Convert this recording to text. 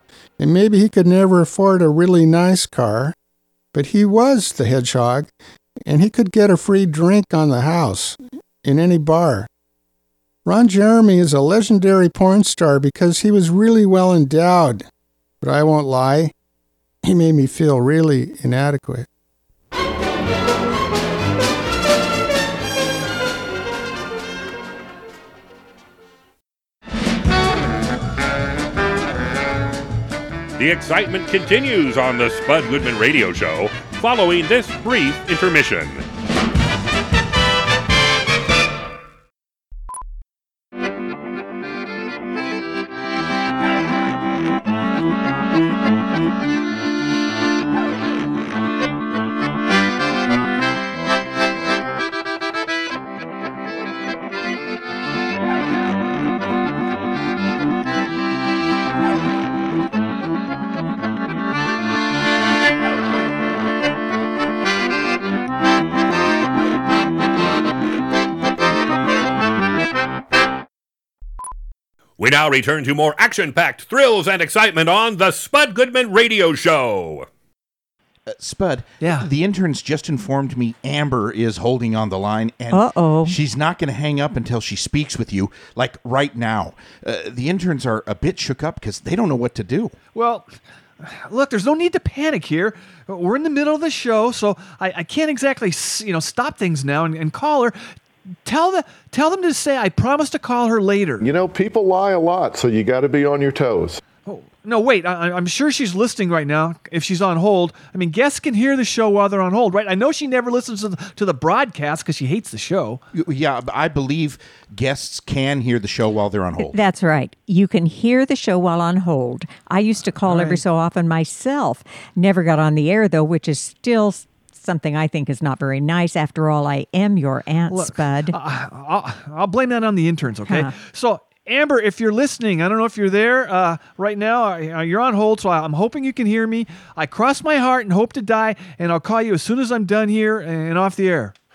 and maybe he could never afford a really nice car, but he was the hedgehog, and he could get a free drink on the house in any bar. Ron Jeremy is a legendary porn star because he was really well endowed, but I won't lie, he made me feel really inadequate. The excitement continues on the Spud Goodman Radio Show following this brief intermission. We now return to more action packed thrills and excitement on the Spud Goodman Radio Show. Uh, Spud, yeah. the interns just informed me Amber is holding on the line, and Uh-oh. she's not going to hang up until she speaks with you, like right now. Uh, the interns are a bit shook up because they don't know what to do. Well, look, there's no need to panic here. We're in the middle of the show, so I, I can't exactly, you know, stop things now and, and call her. Tell the tell them to say I promise to call her later. You know, people lie a lot, so you got to be on your toes. Oh, No, wait. I, I'm sure she's listening right now. If she's on hold, I mean, guests can hear the show while they're on hold, right? I know she never listens to the, to the broadcast because she hates the show. Yeah, I believe guests can hear the show while they're on hold. That's right. You can hear the show while on hold. I used to call every so often myself. Never got on the air, though, which is still s- something I think is not very nice. After all, I am your Aunt Look, Spud. I'll, I'll blame that on the interns, okay? Huh. So, Amber, if you're listening, I don't know if you're there uh, right now. Uh, you're on hold, so I'm hoping you can hear me. I cross my heart and hope to die, and I'll call you as soon as I'm done here and off the air.